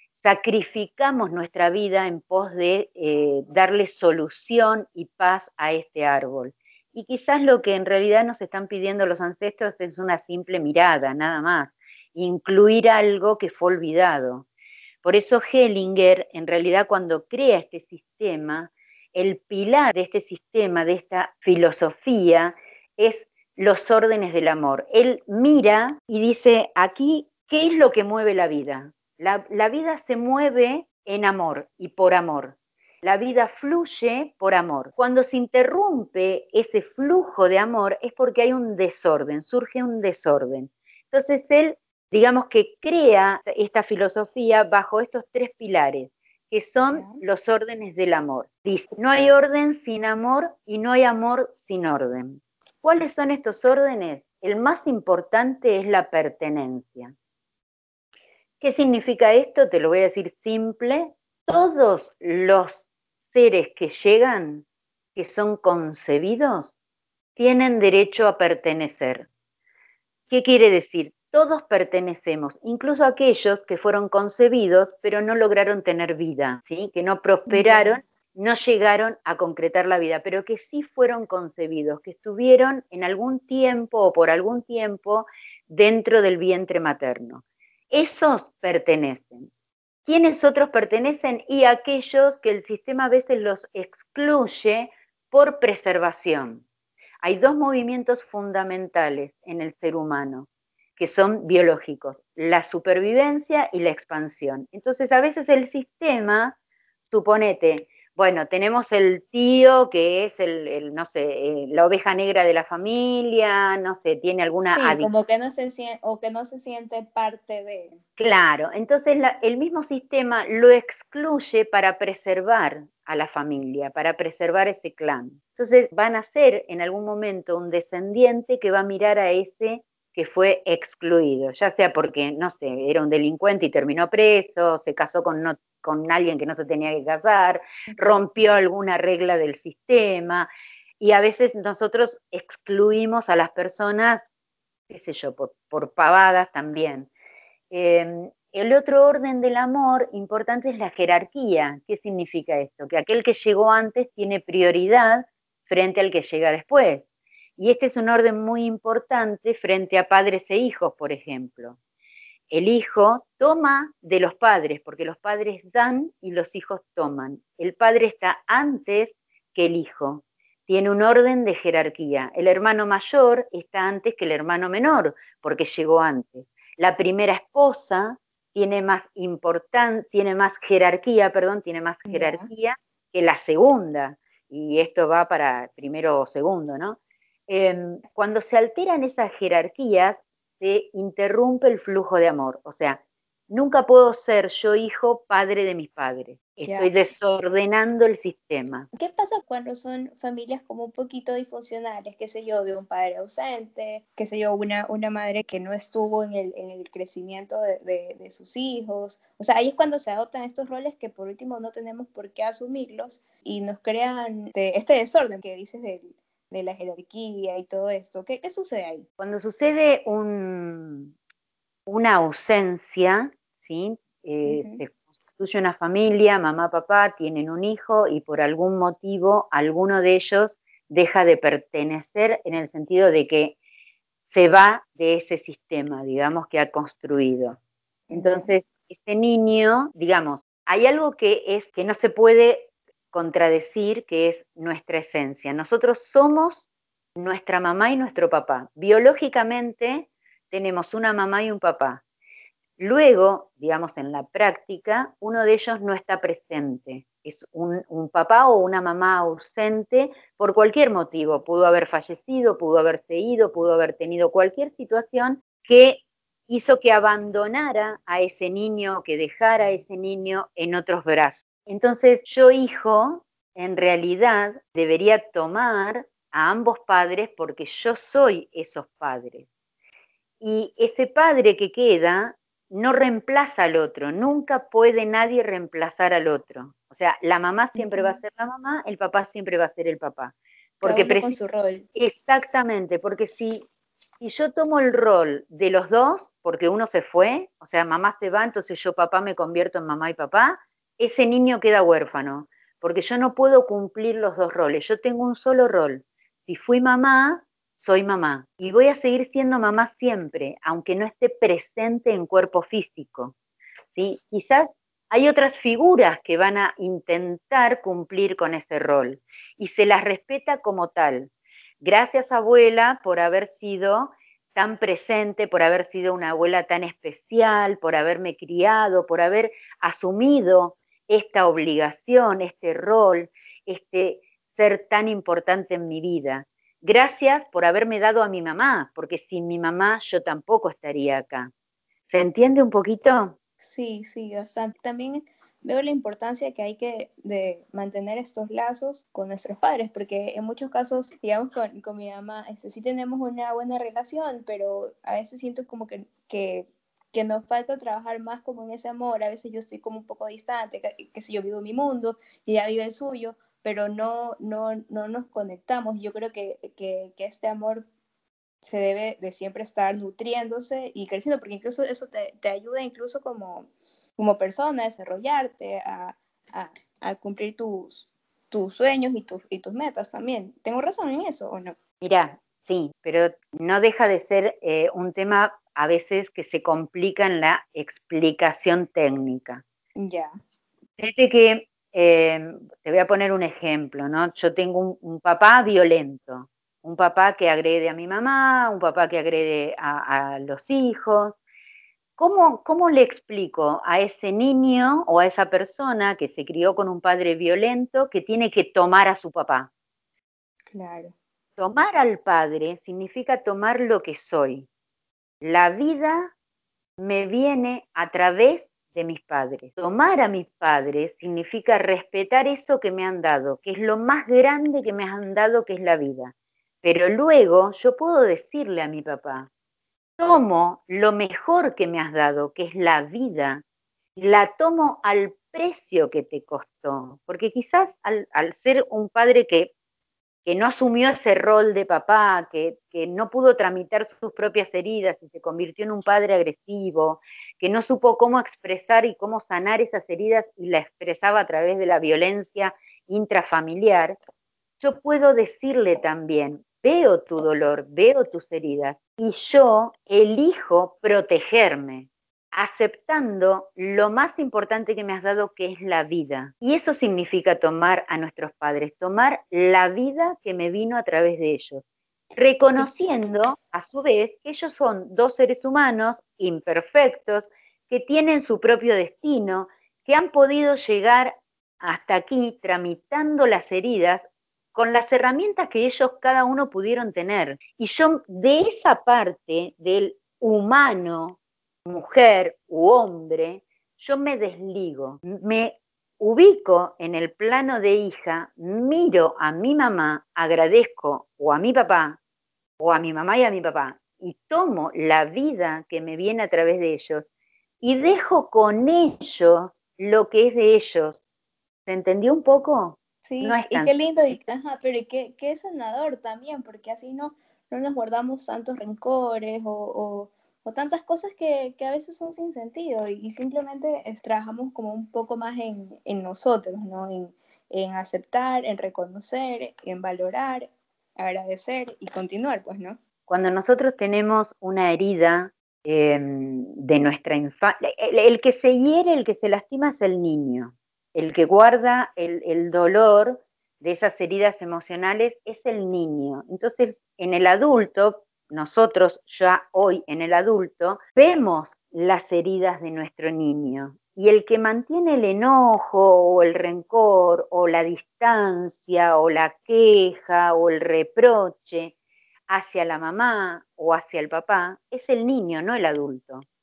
sacrificamos nuestra vida en pos de eh, darle solución y paz a este árbol. Y quizás lo que en realidad nos están pidiendo los ancestros es una simple mirada, nada más, incluir algo que fue olvidado. Por eso Hellinger, en realidad, cuando crea este sistema, el pilar de este sistema, de esta filosofía, es los órdenes del amor. Él mira y dice, aquí, ¿qué es lo que mueve la vida? La, la vida se mueve en amor y por amor. La vida fluye por amor. Cuando se interrumpe ese flujo de amor es porque hay un desorden, surge un desorden. Entonces él, digamos que crea esta filosofía bajo estos tres pilares, que son los órdenes del amor. Dice, no hay orden sin amor y no hay amor sin orden. ¿Cuáles son estos órdenes? El más importante es la pertenencia. ¿Qué significa esto? Te lo voy a decir simple. Todos los seres que llegan, que son concebidos, tienen derecho a pertenecer. ¿Qué quiere decir? Todos pertenecemos, incluso aquellos que fueron concebidos pero no lograron tener vida, ¿sí? que no prosperaron, no llegaron a concretar la vida, pero que sí fueron concebidos, que estuvieron en algún tiempo o por algún tiempo dentro del vientre materno. Esos pertenecen quiénes otros pertenecen y aquellos que el sistema a veces los excluye por preservación. Hay dos movimientos fundamentales en el ser humano que son biológicos, la supervivencia y la expansión. Entonces, a veces el sistema, suponete, bueno, tenemos el tío que es el, no sé, eh, la oveja negra de la familia, no sé, tiene alguna sí, como que no se siente, o que no se siente parte de... Claro, entonces el mismo sistema lo excluye para preservar a la familia, para preservar ese clan. Entonces van a ser en algún momento un descendiente que va a mirar a ese que fue excluido, ya sea porque, no sé, era un delincuente y terminó preso, se casó con, con alguien que no se tenía que casar, rompió alguna regla del sistema, y a veces nosotros excluimos a las personas, qué sé yo, por, pavadas también. Em, el otro orden del amor importante es la jerarquía. ¿Qué significa esto? Que aquel que llegó antes tiene prioridad frente al que llega después. Y este es un orden muy importante frente a padres e hijos, por ejemplo. El hijo toma de los padres, porque los padres dan y los hijos toman. El padre está antes que el hijo. Tiene un orden de jerarquía. El hermano mayor está antes que el hermano menor, porque llegó antes. La primera esposa tiene más tiene más jerarquía, perdón, tiene más jerarquía que la segunda. Y esto va para primero o segundo, ¿no? Em, cuando se alteran esas jerarquías, se interrumpe el flujo de amor. O sea, nunca puedo ser yo hijo padre de mis padres. Estoy desordenando el sistema. ¿Qué pasa cuando son familias como un poquito disfuncionales, qué sé yo, de un padre ausente, qué sé yo, una, una madre que no estuvo en el, en el crecimiento de, de, sus hijos? O sea, ahí es cuando se adoptan estos roles que por último no tenemos por qué asumirlos y nos crean este desorden que dices de, de la jerarquía y todo esto. ¿Qué, qué sucede ahí? Cuando sucede un, una ausencia, ¿sí? Eh, una familia, mamá, papá, tienen un hijo y por algún motivo alguno de ellos deja de pertenecer en el sentido de que se va de ese sistema, digamos, que ha construido. Entonces, este niño, digamos, hay algo que es que no se puede contradecir, que es nuestra esencia. Nosotros somos nuestra mamá y nuestro papá. Biológicamente tenemos una mamá y un papá. Luego, digamos, en la práctica, uno de ellos no está presente. Es un, papá o una mamá ausente por cualquier motivo. Pudo haber fallecido, pudo haberse ido, pudo haber tenido cualquier situación que hizo que abandonara a ese niño, que dejara a ese niño en otros brazos. Entonces, yo, hijo, en realidad debería tomar a ambos padres porque yo soy esos padres. Y ese padre que queda no reemplaza al otro, nunca puede nadie reemplazar al otro. O sea, la mamá siempre va a ser la mamá, el papá siempre va a ser el papá. Porque con su rol. Exactamente, porque si, si yo tomo el rol de los dos, porque uno se fue, o sea, mamá se va, entonces yo papá me convierto en mamá y papá, ese niño queda huérfano, porque yo no puedo cumplir los dos roles, yo tengo un solo rol. Si fui mamá, soy mamá y voy a seguir siendo mamá siempre, aunque no esté presente en cuerpo físico. ¿sí? Quizás hay otras figuras que van a intentar cumplir con ese rol y se las respeta como tal. Gracias abuela por haber sido tan presente, por haber sido una abuela tan especial, por haberme criado, por haber asumido esta obligación, este rol, este ser tan importante en mi vida gracias por haberme dado a mi mamá, porque sin mi mamá yo tampoco estaría acá. ¿Se entiende un poquito? Sí, sí, bastante. También veo la importancia que hay que de mantener estos lazos con nuestros padres, porque en muchos casos, digamos, con, con mi mamá, este, sí tenemos una buena relación, pero a veces siento como que, que, que, nos falta trabajar más como en ese amor, a veces yo estoy como un poco distante, que, si yo vivo mi mundo y ella vive el suyo, pero no, no, no nos conectamos. Yo creo que, que, que, este amor se debe de siempre estar nutriéndose y creciendo, porque incluso eso te, te ayuda incluso como, como persona a desarrollarte, a, a, cumplir tus, tus sueños y, tus y tus metas también. ¿Tengo razón en eso o no? Mira, sí, pero no deja de ser eh, un tema a veces que se complica en la explicación técnica. Ya. Fíjate que Em, te voy a poner un ejemplo, ¿no? Yo tengo un, papá violento, un papá que agrede a mi mamá, un papá que agrede a, los hijos. ¿Cómo, ¿Cómo, le explico a ese niño o a esa persona que se crió con un padre violento que tiene que tomar a su papá? Claro. Tomar al padre significa tomar lo que soy. La vida me viene a través de mis padres. Tomar a mis padres significa respetar eso que me han dado, que es lo más grande que me han dado, que es la vida. Pero luego yo puedo decirle a mi papá, tomo lo mejor que me has dado, que es la vida, la tomo al precio que te costó, porque quizás al, al ser un padre que que no asumió ese rol de papá, que, no pudo tramitar sus propias heridas y se convirtió en un padre agresivo, que no supo cómo expresar y cómo sanar esas heridas y la expresaba a través de la violencia intrafamiliar, yo puedo decirle también, veo tu dolor, veo tus heridas y yo elijo protegerme aceptando lo más importante que me has dado, que es la vida. Y eso significa tomar a nuestros padres, tomar la vida que me vino a través de ellos, reconociendo a su vez que ellos son dos seres humanos imperfectos, que tienen su propio destino, que han podido llegar hasta aquí tramitando las heridas con las herramientas que ellos cada uno pudieron tener. Y yo de esa parte del humano, mujer u hombre, yo me desligo, me ubico en el plano de hija, miro a mi mamá, agradezco o a mi papá, o a mi mamá y a mi papá, y tomo la vida que me viene a través de ellos y dejo con ellos lo que es de ellos. ¿Se entendió un poco? Sí, y qué lindo, y, pero qué, qué sanador también, porque así no, no nos guardamos tantos rencores o, o, tantas cosas que, que, a veces son sin sentido y, simplemente trabajamos como un poco más en, en nosotros, ¿no? En, en, aceptar, en reconocer, en valorar, agradecer y continuar, pues, ¿no? Cuando nosotros tenemos una herida em, de nuestra infancia, el que se hiere, el que se lastima es el niño el que guarda el, dolor de esas heridas emocionales es el niño. Entonces, en el adulto, nosotros ya hoy en el adulto, vemos las heridas de nuestro niño. Y el que mantiene el enojo o el rencor o la distancia o la queja o el reproche hacia la mamá o hacia el papá es el niño, no el adulto.